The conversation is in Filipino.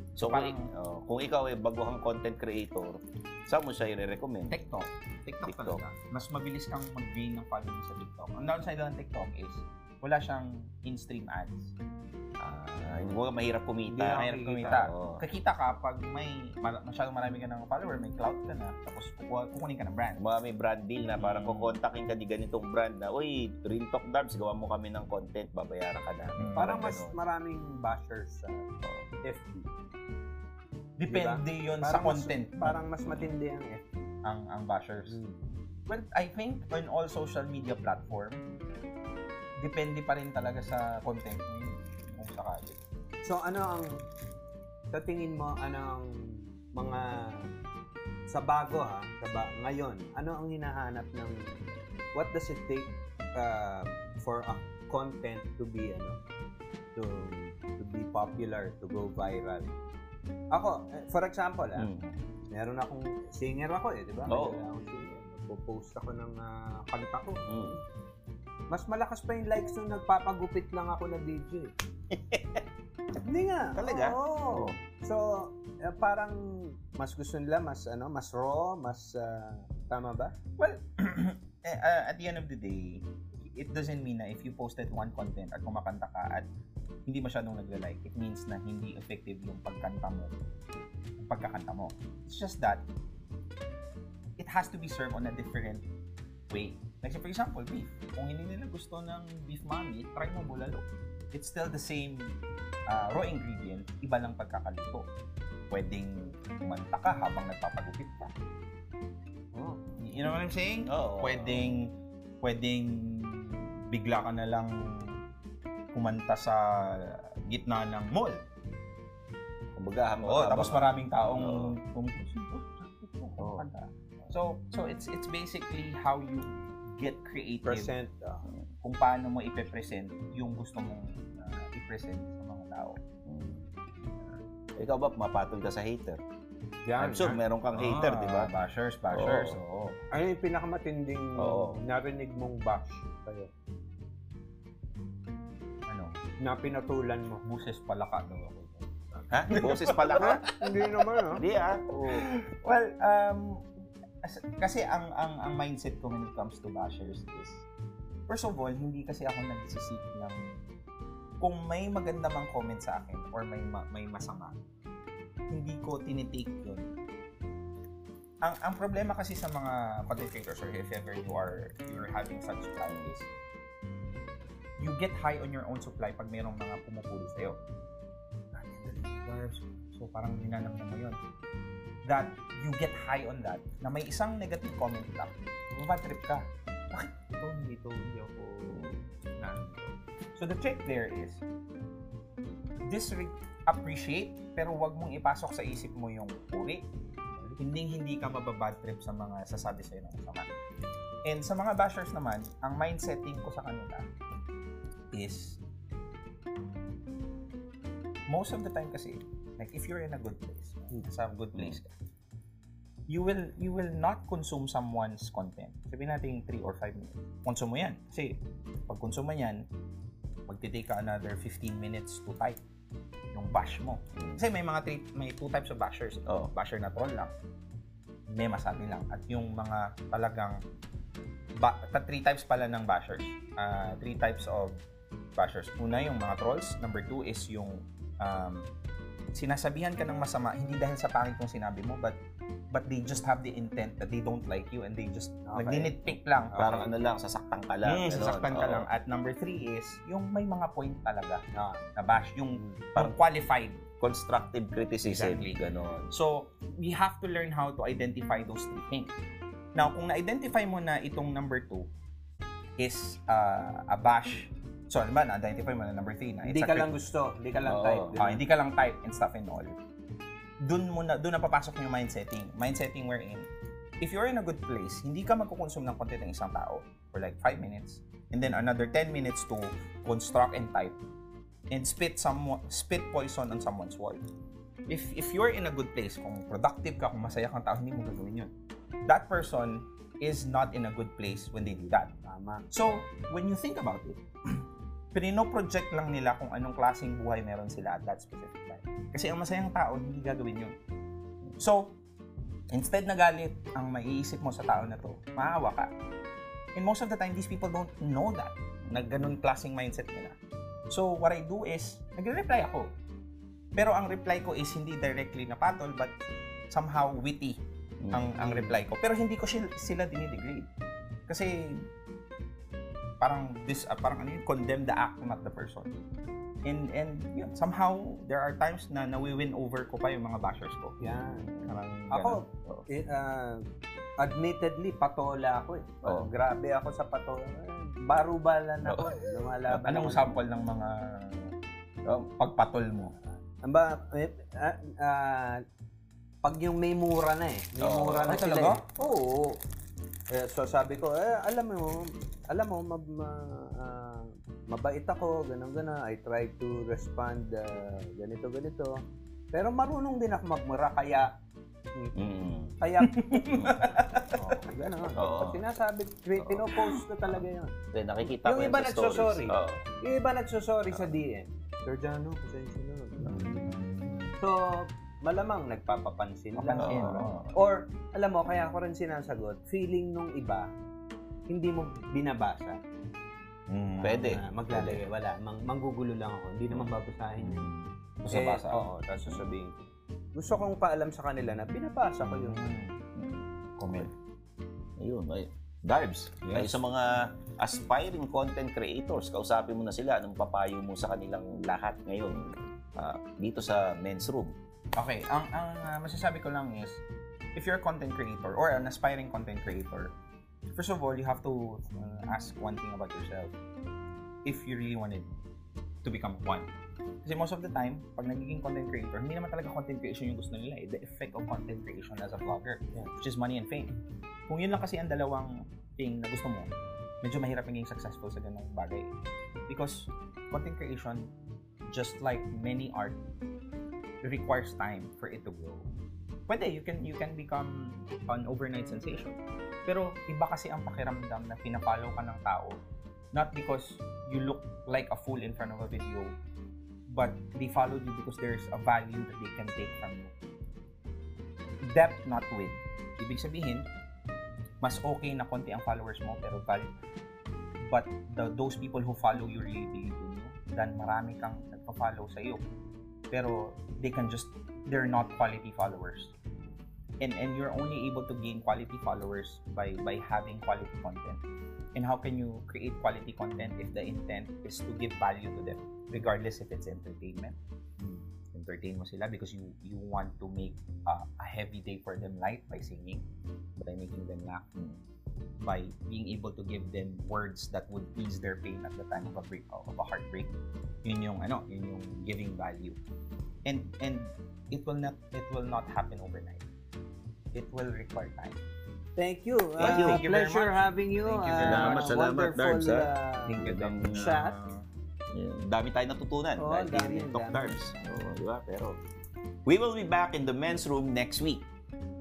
So, kung, Parang- oh, kung ikaw ay baguhang content creator, saan mo siya i-recommend? TikTok. TikTok, TikTok. talaga. Mas mabilis kang mag-gain ng following sa TikTok. Ang downside lang ng TikTok is, wala siyang in-stream ads. Ah, hindi mo mahirap Hindi na kumita. mahirap nakikita. kumita. Oo. Kakita ka pag may mar- masyadong marami ka ng follower, may clout ka na, tapos kukuha, kukunin ka ng brand. Mga may brand deal na parang kukontakin ka di ganitong brand na, Uy, Real Talk Darbs, gawa mo kami ng content, babayaran ka na. Mm. Parang mas ganun. maraming bashers sa FB. Diba? Depende yun sa Parang mas- content Parang mas matindi ang FB. ang, ang bashers. Well, I think on all social media platform, depende pa rin talaga sa content mo yun, kung sakali. So ano ang sa tingin mo ano ang mga sa bago ha, sa ba, ngayon, ano ang hinahanap ng what does it take uh, for a content to be ano to to be popular, to go viral? Ako, eh, for example, ah, Mm. meron akong singer ako eh, di ba? Oo. Meron akong singer. Nagpo-post ako ng ah, kanta ko. Mm. Mas malakas pa yung likes nung nagpapagupit lang ako na video eh. Hindi nga. Talaga? Oo. Oh. Oo. So, eh, parang mas gusto nila mas ano, mas raw, mas ah, tama ba? Well, eh, uh, at the end of the day, it doesn't mean na if you posted one content at kumakanta ka at hindi masyadong nagla-like, it means na hindi effective yung pagkanta mo. Yung pagkakanta mo. It's just that it has to be served on a different way. Like say, for example, beef. Kung hindi nila gusto ng beef mami, try mo bulalo. It's still the same uh, raw ingredient, iba lang pagkakaluto. Pwedeng kumanta ka habang nagpapagupit ka. Oh, You know what I'm saying? Oo. pwedeng pwedeng bigla ka na lang kumanta sa gitna ng mall. Kumbaga, Oo, tapos maraming Oo. taong tum- Oo. So, so it's it's basically how you get creative Percent. ah. kung paano mo ipe-present yung gusto mong uh, i-present sa mga tao. Ikaw ba, mapatol ka sa hater? Yan. I'm sure meron kang hater, Ah, di ba? Bashers, bashers. Oo. Ano yung pinakamatinding Oo. narinig mong bash sa'yo? Ano, Na pinatulan mo? buses palaka daw ako. Ha? Boses pala ka? Hindi naman ah. Hindi ah. Well, um, as- kasi ang, ang, ang mindset ko when it comes to bashers is, first of all, hindi kasi ako nagsisik ng, kung may maganda mang comment sa akin or may, ma- may masama, hindi ko tinitake yun. Ang, ang problema kasi sa mga content creators or if ever you are you're having such plan is you get high on your own supply pag mayroong mga pumupuro sa'yo. Ah, Barbs. So parang dinanamnam mo yun that you get high on that na may isang negative comment lang, mabatrip ka. Bakit ito hindi ito hindi ako na So the trick there is disre- appreciate pero wag mong ipasok sa isip mo yung puri. Hindi hindi ka mababad trip sa mga sasabi sa'yo ng masama. And sa mga bashers naman, ang mindsetting ko sa kanila is most of the time kasi, like if you're in a good place, sa good place ka, you will you will not consume someone's content. Sabihin natin 3 or 5 minutes. Consume mo yan. Kasi pag consume mo yan, magte-take ka another 15 minutes to type yung bash mo. Kasi may mga three, may two types of bashers. Oo. Basher na troll lang, may masabi lang. At yung mga talagang ba, ta- three types pala ng bashers. Ah, three types of bashers. Una, yung mga trolls. Number two is yung um, sinasabihan ka ng masama, hindi dahil sa pangit yung sinabi mo, but but they just have the intent that they don't like you and they just Okay. Ah, nagninitpick lang. Parang ano lang, sasaktan ka lang. Mm, ano, Ganon. sasaktan ka Oo. lang. At number three is, yung may mga point talaga Ah. Hmm. na bash, yung Parang parang qualified. Constructive criticism. Exactly. Ganon. So, we have to learn how to identify those three things. Now, kung na-identify mo na itong number two is uh, a bash, so ano ba, na-identify mo na number three na Hindi it's a ka crit- lang gusto. Hindi ka lang Oo. type. Ah, hindi ka lang type and stuff and all. Doon mo na doon na papasok yung mind setting. Mind setting wherein if you're in a good place, hindi ka magkukonsume ng content ng isang tao for like 5 minutes and then another 10 minutes to construct and type and spit some spit poison on someone's wall. If if you're in a good place, kung productive ka, kung masaya kang tao, hindi mo gagawin yun. That person is not in a good place when they do that. Tama. So, when you think about it, pinoproject lang nila kung anong klaseng buhay meron sila at that specific time. Kasi ang masayang tao, hindi gagawin yun. So, instead na galit ang maiisip mo sa tao na to, maawa ka. And most of the time, these people don't know that, na ganun klaseng mindset nila. So, what I do is, nagre-reply ako. Pero ang reply ko is hindi directly na patol, but somehow witty ang ang reply ko. Pero hindi ko sila, sila dinidegrade. Kasi parang this ah, parang ano yun, condemn the act not the person. And and yun, somehow there are times na nawi-win over ko pa yung mga bashers ko. Yan. Parang Ako, ganun. Oo. eh, ah, admittedly, patola ako eh. Oo. Grabe ako sa patola. Barubalan ako. eh. Lumalaban anong ako. sample ng mga um, pagpatol mo? Ang ba, eh, ah, ah, pag yung may mura na eh. May Oo. Ah, mura na Ay, sila talaga? eh. Oo. Eh, so sabi ko, eh, alam mo, alam mo, mab, ma- ah, mabait ako, ganun ganun. I try to respond ah, ganito ganito. Pero marunong din ako magmura, kaya Mm. kaya oh, ganun. Oo. Pag sinasabi, tri- Oo. pinopost ko talaga yun. Then nakikita Yung ko iba sa nagsosorry. stories. Oo. Yung iba nagsosorry sa DM. Sir Jano, pasensya na. So, malamang nagpapapansin lang. Papansin, Oo. oo. Or, alam mo, kaya ako rin sinasagot, feeling nung iba, hindi mo binabasa. Ah, Pwede. na maglalagay, wala. Mang, manggugulo lang ako. Hindi naman babasahin yun. Basa-basa. Mm. Eh, oo, tapos sasabihin ko. Gusto kong paalam sa kanila na pinabasa ko yung... Comment. Ayun, ay. Darbs, kayo sa mga aspiring content creators, kausapin mo na sila anong papayo mo sa kanilang lahat ngayon ah, dito sa men's room. Okay, ang ang ah, masasabi ko lang is if you're a content creator or an aspiring content creator, first of all, you have to uh, ask one thing about yourself. If you really wanted to become one. Kasi most of the time, pag nagiging content creator, hindi naman talaga content creation yung gusto nila eh. The effect of content creation as a vlogger, which is money and fame. Kung yun lang kasi ang dalawang thing na gusto mo, medyo mahirap maging successful sa ganung bagay. Because content creation, just like many art requires time for it to grow. Pwede, you can you can become an overnight sensation. Pero iba kasi ang pakiramdam na pinapalo ka ng tao. Not because you look like a fool in front of a video, but they followed you because there's a value that they can take from you. Depth, not width. Ibig sabihin, mas okay na konti ang followers mo, pero value. But the, those people who follow you really believe in you, than marami kang nagpa-follow sa'yo pero they can just they're not quality followers and and you're only able to gain quality followers by by having quality content and how can you create quality content if the intent is to give value to them regardless if it's entertainment entertain mo sila because you you want to make uh, a heavy day for them light by singing by making them laugh by being able to give them words that would ease their pain at the time of a break of a heartbreak yun yung ano yun yung giving value and and it will not it will not happen overnight it will require time Thank you. Thank you. Ah, Thank you very pleasure much. having you. Thank you Ah, very much. ah, Salamat, wonderful, Darbs, ah. ah, Ang, ah, Chat. Ang dami tayong natutunan Oo, dahil Oh, dami, dami, kay Top dami. Darbs. Oo, di ba? Pero we will be back in the men's room next week.